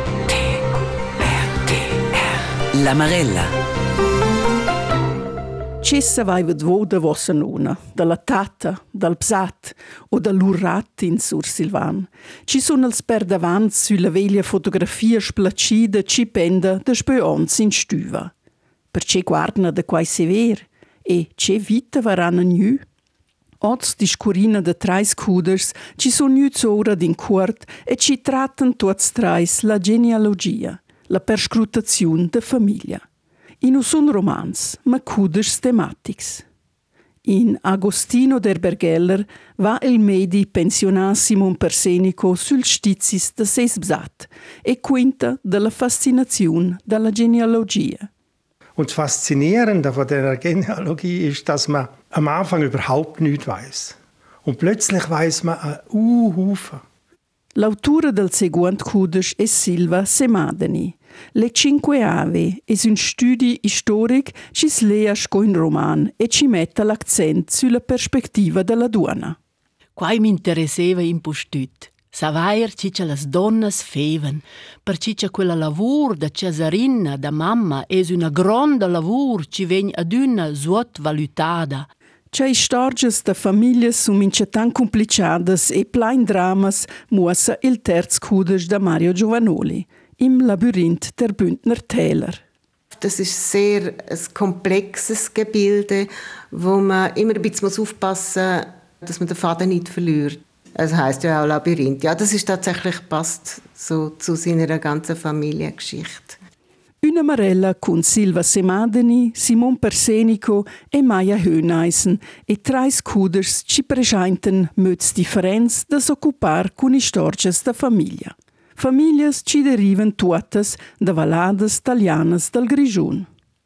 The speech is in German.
La Marella. Cessa vai vedvo da vossa nona, dalla tata, dal psat o dall'urrat in Sur Silvan. Ci sono els perdavants sulla veglia fotografia splacida ci penda da speons in stuva. Perché guardna da quai sever e c'è vita varana nu. Oz discurina de trais cuders ci sono gnüz ora din cuort e ci tratten tuots trais la genealogia, la perscrutazione de famiglia. In un romans, ma cuders tematics. In Agostino der Bergeller va il medi pensionassimum persenico sul stizis de ses bsat e quinta della fascinazione della genealogia. Und das Faszinierende von der Genealogie ist, dass man am Anfang überhaupt nichts weiß. Und plötzlich weiß man einen Haufen. L'autura del seguente cudes è Silva Semadeni. Le Cinque Ave è un studio storico che si lea in roman e ci mette l'accento sulla prospettiva della donna. Quai mi interessava in postut. Savair ciccia las donnas feven, per ciccia quella lavur da Cesarina, da mamma, es una gronda lavur ci vegn ad una suot valutada. C'è storges da famiglie sumince tan complicadas e plain dramas muossa il terz cudes da Mario Giovanoli, im Labyrinth der Bündner Täler. Das ist sehr ein komplexes Gebilde, wo man immer ein bisschen aufpassen muss, dass man den Faden nicht verliert. Es heißt ja auch Labyrinth. Ja, das ist tatsächlich passt so zu seiner ganzen Familiengeschichte. Una Marella con Silva Semadeni, Simon Persenico e Maya Höneisen e trais cuders ci presenten möts differenz da s'occupar con i storges da famiglia. Familias ci derivan tuotas da valadas italianas dal Grigiun.